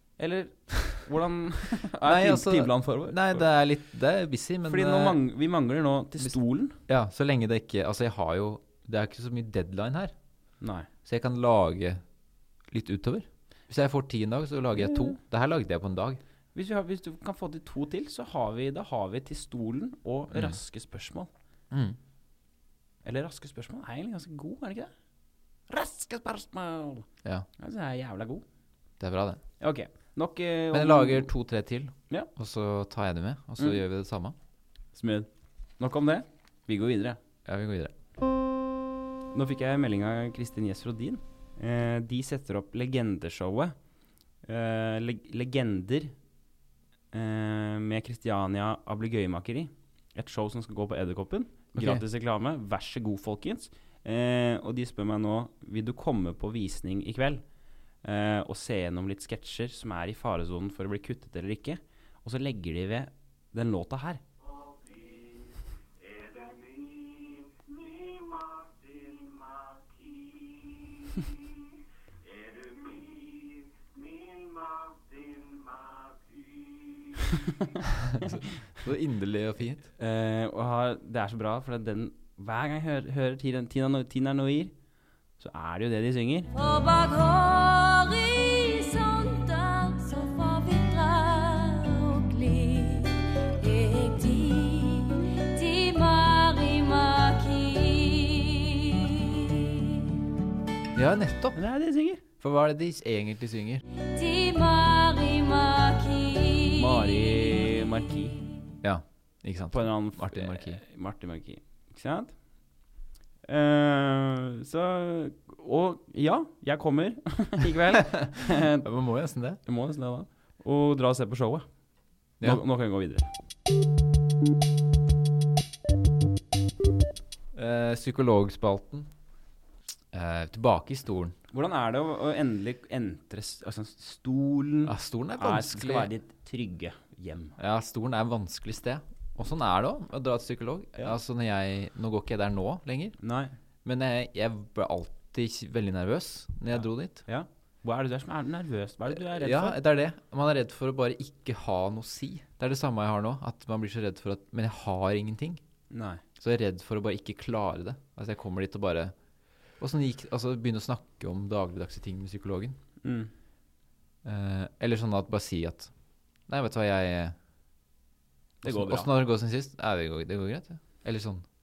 Eller hvordan er Nei, Nei, altså- timeplanen forover? Nei, det er litt Det er busy, men Fordi nå eh, mang vi mangler nå til hvis- stolen. Ja, så lenge det ikke Altså, jeg har jo Det er ikke så mye deadline her, Nei. så jeg kan lage litt utover. Hvis jeg får ti en dag, så lager jeg to. Det her lagde jeg på en dag. Hvis, vi har, hvis du kan få til to til, så har vi, da har vi til stolen og Mm. raske spørsmål. Eller raske spørsmål er egentlig ganske god, er det ikke det? Raske spørsmål! Ja, Ja, Den er jævla god. det er bra, det. Ok, nok eh, Men jeg om- lager to-tre til, Ja. og så tar jeg det med. Og så Mm. gjør vi det samme. Smooth. Nok om det. Vi går videre. Ja, vi går videre. Nå fikk jeg melding av Kristin Jesrodin. Eh, de setter opp Legendeshowet. Eh, leg legender eh, med Kristiania Ablegøyemakeri. Et show som skal gå på Edderkoppen. Ok. Gratis reklame. Vær så god, folkens. Eh, og de spør meg nå Vil du komme på visning i kveld eh, og se gjennom litt sketsjer som er i faresonen for å bli kuttet eller ikke. Og så legger de ved den låta her. Er du min, min Martin Martin? Så inderlig og fint. Eh, og har, det er så bra, for at den, hver gang jeg hører, hører Tina, Tina, No- Tina Noir, så er det jo det de synger. For bak horisonter så forvitrer og glir jeg de, de marimaki. Ja, nettopp. Det er det de synger. For hva er det de egentlig synger? De marimaki. Mari Marki. Ja, ikke sant. På en eller annen Martin Marquis. eh, Martin Marquis. Ikke sant? Eh, så Og ja, jeg kommer i kveld. Ja, Man må jo nesten det. Jeg må nesten det, da. Og dra og se på showet. Ja. Nå, nå kan vi gå videre. Eh, psykologspalten. Eh, tilbake i stolen. Hvordan er det å, å endelig entre s- altså, stolen Ja, stolen Ah, er er, skal vanskelig. være ditt trygge hjem? Ja, stolen er et vanskelig sted. Og sånn er det òg, å dra til psykolog. Ja. Altså, når jeg, nå går ikke jeg der nå lenger, Nei. men jeg, jeg ble alltid veldig nervøs når jeg dro dit. Ja. Hva er det du er som er nervøs? Hva er det du er redd ja, for? det er det. Man er redd for å bare ikke ha noe å si. Det er det samme jeg har nå. At man blir så redd for at Men jeg har ingenting. Nei. Så jeg er redd for å bare ikke klare det. Altså, jeg kommer dit og bare Og sånn gikk Altså, begynne å snakke om dagligdagse ting med psykologen. Mm. Eh, eller sånn at bare si at Nei, vet du hva, jeg Det går bra. Åssen har det gått siden sist? Nei, det går, det går greit, ja. Eller sånn.